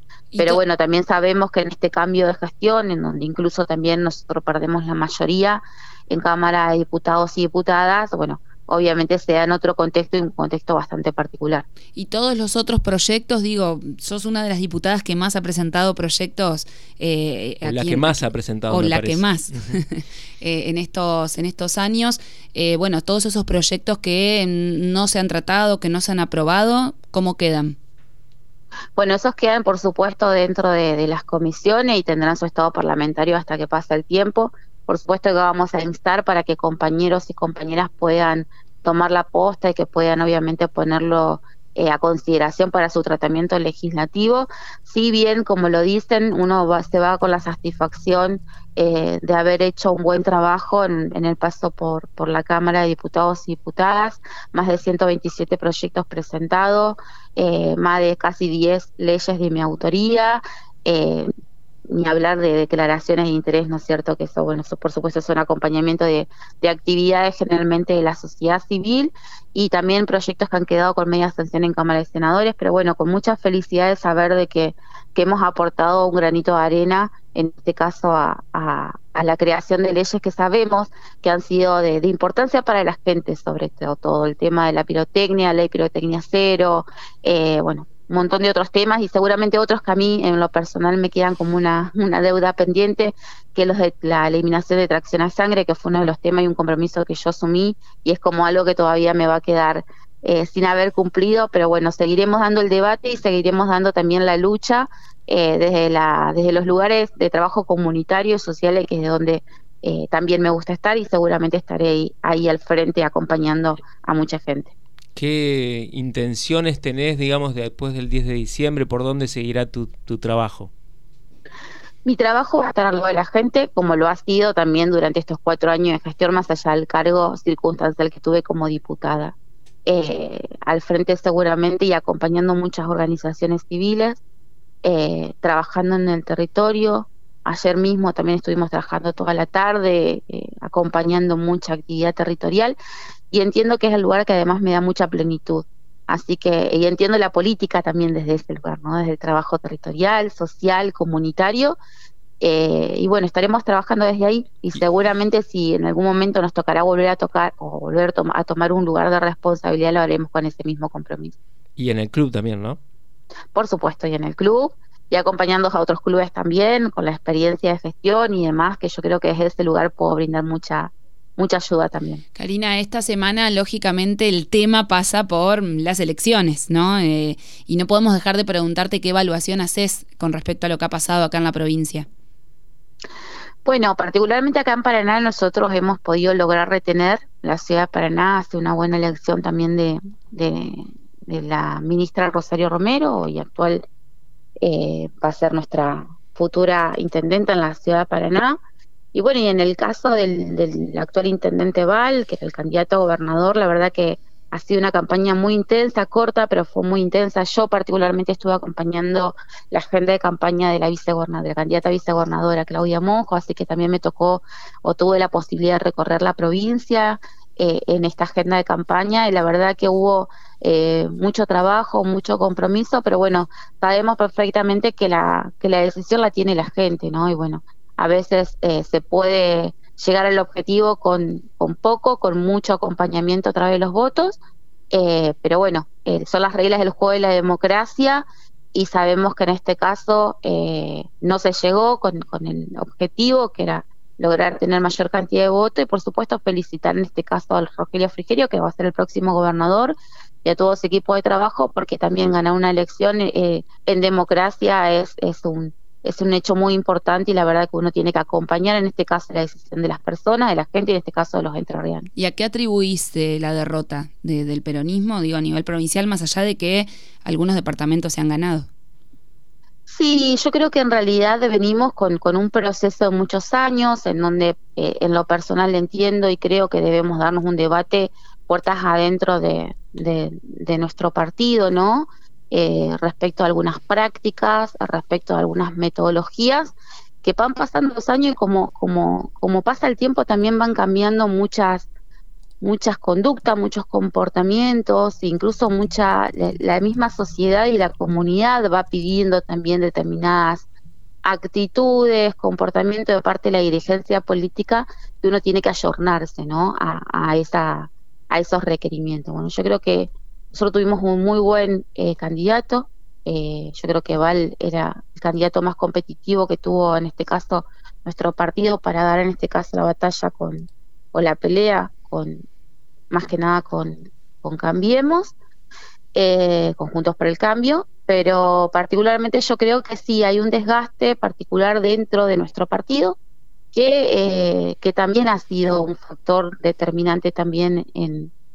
Pero bueno, también sabemos que en este cambio de gestión, en donde incluso también nosotros perdemos la mayoría en Cámara de Diputados y Diputadas, bueno, obviamente se da en otro contexto y un contexto bastante particular. Y todos los otros proyectos, digo, sos una de las diputadas que más ha presentado proyectos. Eh, la que más ha presentado. O la que más eh, en, estos, en estos años. Eh, bueno, todos esos proyectos que no se han tratado, que no se han aprobado, ¿cómo quedan? Bueno, esos quedan, por supuesto, dentro de, de, las comisiones y tendrán su estado parlamentario hasta que pase el tiempo. Por supuesto que vamos a instar para que compañeros y compañeras puedan tomar la posta y que puedan obviamente ponerlo eh, a consideración para su tratamiento legislativo. Si bien, como lo dicen, uno se va con la satisfacción eh, de haber hecho un buen trabajo en, el paso por, por la Cámara de Diputados y Diputadas, más de 127 proyectos presentados, eh, más de casi 10 leyes de mi autoría. Ni hablar de declaraciones de interés, ¿no es cierto? Que eso, bueno, eso por supuesto es un acompañamiento de, actividades generalmente de la sociedad civil y también proyectos que han quedado con media sanción en Cámara de Senadores, pero bueno, con mucha felicidad de saber de que, que hemos aportado un granito de arena, en este caso a, a, la creación de leyes que sabemos que han sido de, de importancia para la gente, sobre todo, todo el tema de la pirotecnia, ley pirotecnia cero, eh, bueno, un montón de otros temas y seguramente otros que a mí en lo personal me quedan como una, una deuda pendiente, que los de la eliminación de tracción a sangre, que fue uno de los temas y un compromiso que yo asumí y es como algo que todavía me va a quedar eh, sin haber cumplido, pero bueno, seguiremos dando el debate y seguiremos dando también la lucha eh, desde, la, desde los lugares de trabajo comunitario y social, que es de donde eh, también me gusta estar y seguramente estaré ahí, al frente acompañando a mucha gente. ¿Qué intenciones tenés, digamos, después del 10 de diciembre? ¿Por dónde seguirá tu, trabajo? Mi trabajo va a estar algo de la gente, como lo ha sido también durante estos cuatro años de gestión, más allá del cargo circunstancial que tuve como diputada. Eh, al frente seguramente y acompañando muchas organizaciones civiles, eh, trabajando en el territorio. Ayer mismo también estuvimos trabajando toda la tarde, eh, acompañando mucha actividad territorial y entiendo que es el lugar que además me da mucha plenitud. Así que, y entiendo la política también desde ese lugar, ¿no? Desde el trabajo territorial, social, comunitario. Eh, y bueno, estaremos trabajando desde ahí y seguramente si en algún momento nos tocará volver a tocar o volver a tomar un lugar de responsabilidad, lo haremos con ese mismo compromiso. Y en el club también, ¿no? Por supuesto, y en el club y acompañando a otros clubes también con la experiencia de gestión y demás, que yo creo que desde ese lugar puedo brindar mucha mucha ayuda también. Karina, esta semana lógicamente el tema pasa por las elecciones, ¿no? Eh, y no podemos dejar de preguntarte qué evaluación haces con respecto a lo que ha pasado acá en la provincia. Bueno, particularmente acá en Paraná nosotros hemos podido lograr retener la ciudad de Paraná hace una buena elección también de, de, la ministra Rosario Romero y actual eh, va a ser nuestra futura intendenta en la ciudad de Paraná. Y bueno, y en el caso del, actual intendente Val, que era el candidato a gobernador, la verdad que ha sido una campaña muy intensa, corta, pero fue muy intensa. Yo particularmente estuve acompañando la agenda de campaña de la vicegobernadora, de la candidata vicegobernadora Claudia Mojo, así que también me tocó o tuve la posibilidad de recorrer la provincia eh, en esta agenda de campaña y la verdad que hubo eh, mucho trabajo, mucho compromiso, pero bueno, sabemos perfectamente que la, que la decisión la tiene la gente, ¿no? Y bueno, a veces eh, se puede llegar al objetivo con, con poco, con mucho acompañamiento a través de los votos, eh, pero bueno, eh, son las reglas del juego de la democracia y sabemos que en este caso no se llegó con, con el objetivo que era lograr tener mayor cantidad de votos y por supuesto felicitar en este caso al Rogelio Frigerio que va a ser el próximo gobernador y a todo su equipo de trabajo porque también ganar una elección en democracia es, es un es un hecho muy importante y la verdad que uno tiene que acompañar en este caso la decisión de las personas, de la gente y en este caso de los entrerrianos. ¿Y a qué atribuiste la derrota del peronismo, digo, a nivel provincial, más allá de que algunos departamentos se han ganado? Sí, yo creo que en realidad venimos con, con un proceso de muchos años en donde eh, en lo personal entiendo y creo que debemos darnos un debate puertas adentro de, nuestro partido, ¿no? Eh, respecto a algunas prácticas, respecto a algunas metodologías que van pasando los años y como, como, como pasa el tiempo también van cambiando muchas muchas conductas, muchos comportamientos, incluso mucha la misma sociedad y la comunidad va pidiendo también determinadas actitudes, comportamientos de parte de la dirigencia política que uno tiene que ayornarse, ¿no? A, a esa a esos requerimientos. Bueno, yo creo que nosotros tuvimos un muy buen eh, candidato. Eh, yo creo que Val era el candidato más competitivo que tuvo en este caso nuestro partido para dar en este caso la batalla con, o la pelea con más que nada con, con Cambiemos, eh, Conjuntos por el Cambio, pero particularmente yo creo que sí hay un desgaste particular dentro de nuestro partido que, que también ha sido un factor determinante también en,